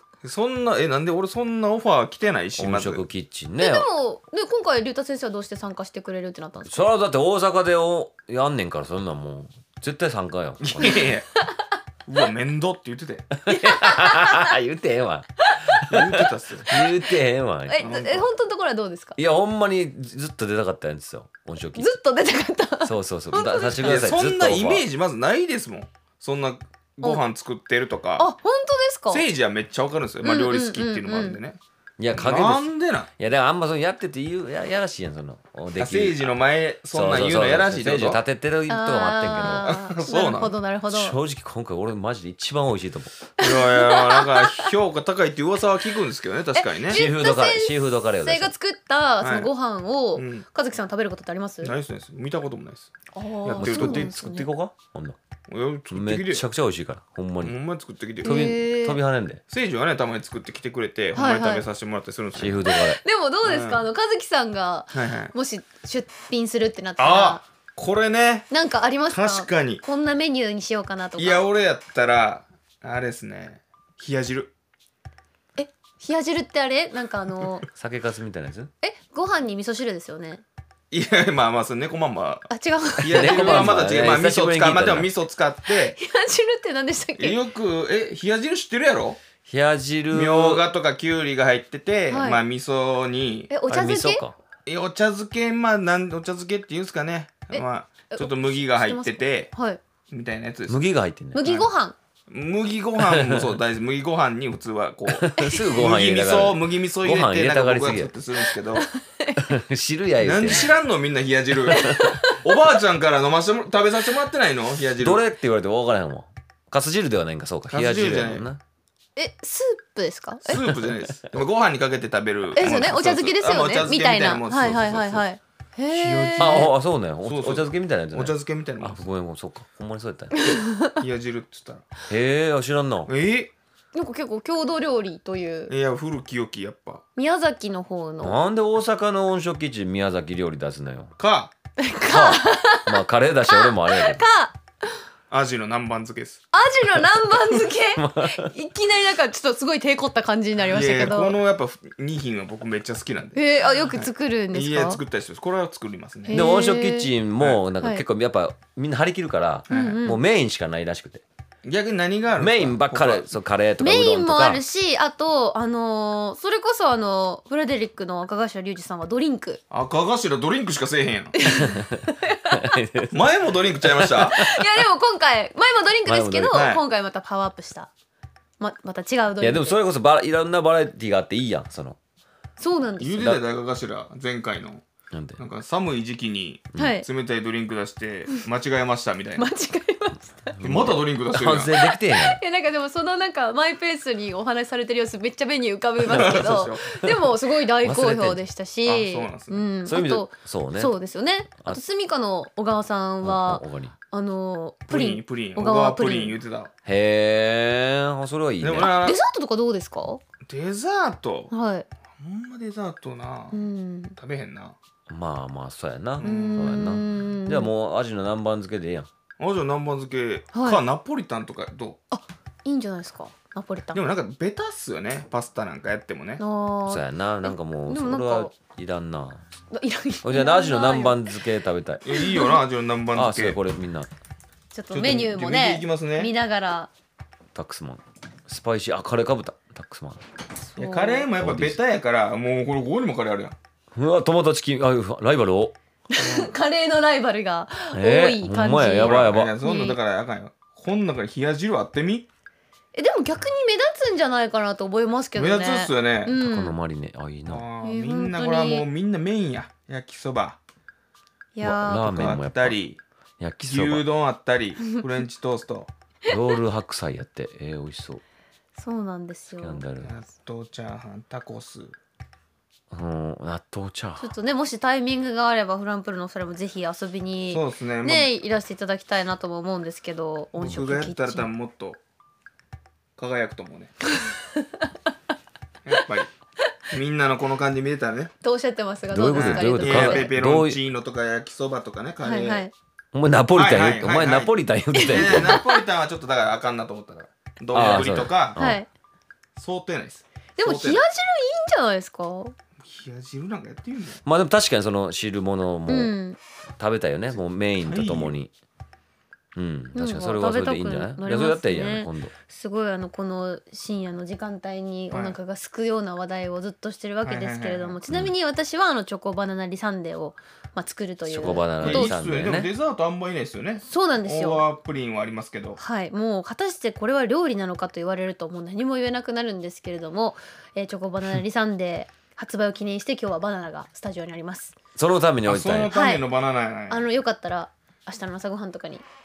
そんな、え、なんで俺そんなオファー来てないし、ま音ず。食キッチンねでもね今回龍太先生はどうして参加してくれるってなったんですかそれはだって大阪でおやんねんからそんなんもう絶対参加よ いやいや。うわ、面倒って言ってて。言うてへんわ言ってたっすよ。言うてへんわええ本当のところはどうですかいやほんまにずっと出たかったんですよ音食キッチずっと出たかったンそうそうそう出させていくだやさいそんなイメージジまずないですもんそんなご飯作ってるとあ本か当ですか誠治はめっちゃわかるんですよ、まあ、うんうんう料んうん理好きっていうのもあるんでね、いや影ですなんでなんいやだからあんまそのやってて言うややらしいやんそのおで誠治の前そんなん言うのやらしいって政治こ立とててるとこもあっあー そうななるのほどなるほてんけどど正直今回俺マジで一番美味しいと思ういやいやなんか評価高いって噂は聞くんですけ どね確かにねシーフードカレーシーフードカレーを先出し生たが作ったそはのいご飯をうん和樹さんは食べることってありますないですないです見たこともないですあやっーてるそうなんだでっす作っねていこうか今度いや作ってきめてちゃよくちゃ美味しいからほんまほにんまに作ってきて飛よびへー飛び跳ねんで誠治はねたまに作ってきてくれてほんはまいはいに食べさせてもらったりするんですシーよフードカレーでもどうですかあの和樹さんがはいはいもし出品するってなったあらこれねなんかありますか確かにこんなメニューにしようかなとかいや俺やったらあれですね冷や汁え冷や汁ってあれなんかあ の酒粕みたいなやつえご飯に味噌汁ですよねいやまあまあその猫まんまあ違う 冷や汁っいや猫猫ままんんままだだね違うまあ味久しぶり噌に聞使いたなうまあでも味噌使ってて何でしたっ けよくえ冷や汁知ってるやろ冷や汁みょうがとかきゅうりが入ってて、はいまあ味噌にえお茶あれ味漬け噌かえお茶漬けまあなんお茶漬けっていうんですかねえまあえちょっと麦が入っててはいみたいなやつです麦が入ってんね麦ご飯麦ご飯もそ う大事麦ご飯に普通はこうす ぐご飯入麦れ味たが噌る麦味噌ご飯入入れてれなたんがりか僕すがぎや作ってするんですけ ど汁やなん言うでて知らんのみんな冷 や汁おばあちゃんから飲ませても食べさせてもらってないの冷や汁どれって言われても分からへんもんかす汁ではないんかそうか冷や汁やもんなえスープですかスープじゃない です。でもご飯にかけて食べる。えですよねお茶漬けですよあお茶ね漬けみたいなもんはいはいはいはそういへえあおあそうねおおそう茶そう漬けみたいなやつそうねそうお茶漬けみたいなもあんでごめんごめんそうかほんまにそうやったんやす。冷や汁って言ったら。へえ知らんなえなんか結構郷土料理といういや古き良きやっぱ。宮崎の方のなんで大阪の温食基地宮崎料理出すのよかかまあカレーだし俺もあれやけかアジの南蛮漬けです。アジの 南蛮漬けいきなりなんかちょっとすごい低凝った感じになりましたいけやこどのやっぱ二品は僕めっちゃ好きなんで。えー、あよく作るんでいすやか作ったりします。これは作りますへどね。で温食キッチンもなんかはい結構やっぱみんな張り切るからうんうんもうメインしかないらしくて逆に何があるんですメかインばっかりそうカレーとかメうイどんンともあかるしあとあのーそれこそあのフレデリックの赤頭隆二さんはドリンク赤頭ドリンクしかせえへん やん。前もドリンクちゃいま した。 いやでも今回前もドリンクですけど、前もドリンクはい今回またパワーアップしたままた違うドリンクいやでもそれこそバラいろんなバラエティがあっていいやんそのそうなんです言うよてたで赤頭前回のなんでなんか寒い時期にはい冷たいドリンク出して間違えましたみたいな間違。えましたまたドリンク出してるや反ん省できてへんやん いやなんかでもそのなんかマイペースにお話しされてる様子めっちゃ目に浮かびますけそうどでもすごい大好評でしたしあそうなんですねうんそういう意味あとでそうねそうですよねあと住処の小川さんはおおかりあのププリンリンプリン小小川川ププリンリン言ってたへえそれはいいねでもなデザートとかどうですかデザートはいほんまデザートなうん食べへんなまあまあそうやな、ううそそうやなんじゃあもうアジの南蛮漬けでええやんあじゃあ南蛮漬けはいかナポリタンとかどいいんじゃないですかナポリタンうでもなんかベタっすよねパスタなんかやってもねあそうやななんかもうでそもれなんかはいらんなあいらんいらんじゃあアジの南蛮漬け食べたいえいいよな味の南蛮あ漬そうけやこれみんなちょっちょとっとメニューもね見ていきますね見ながらタックスマンスパイシーあカレーかぶたタックスマンいやカレーもやっぱベタやからもうこれここにもカレーあるやんうわトマトチキンあうわライバルをカレーのライバルがえ多ーい感じ、ほんまややばいいやそんなだからあかんよこん中に冷や汁あってみえでも逆に目立つんじゃないかなと思いますけど目ね立つっすよねこうのん、マリネあいいなうわあえーみんな本こ当れにはもうみんなメインや焼きそばいやラーメンもやあっっぱたり焼きそば牛丼あっ たりフレンチトーストロール白菜やってえー、美味しそうーそうなんですよキャンダル納豆チャーハンタコスうん納豆チャーハちょっとねもしタイミングがあればフランプルのお二人もぜひ遊びにそうですねまあねいらしていただきたいなとも思うんですけど音僕色がやキったらッチ多ン分もっと輝くと 思うねやっぱりみんなのこの感じ見れたらねとおっしゃってますがどういうことですかどういうことリいーダやー輝ペくペロンチーノとか焼きそばとかねカレはいー、はいンお前ナポリタン言って、はいはいはいはいお前ナポリタン言ってたやんいやナポリタンはちょっとだからあかんなと思ったから丼とあかはい想定内ですでも冷や汁いいんじゃないですか冷や汁なんかやってみるんだよまあでも確かにその汁物うもん食べたいよね、もうメインとともにうん確かにそれはそれでいいんじゃない,、なんか食べたくなりますねいやそれだったらいいじゃない今度すごいあのこの深夜の時間帯にお腹がすくような話題をずっとしてるわけですけれどはいはいはいはもちなみに私はあのチョコバナナリサンデをまあ作るというチョコバナナこリとサをンデいいっすよねでもデザートあんまいないですよねそうなんです大よ葉プリンはありますけどはいもう果たしてこれは料理なのかと言われるともう何も言えなくなるんですけれども、えーチョコバナナリサンデー発売を記念して今日はバナナがスタジオにありますそのために置あいそたんのやためのバナナやないあのよかったら明日の朝ごはんとか に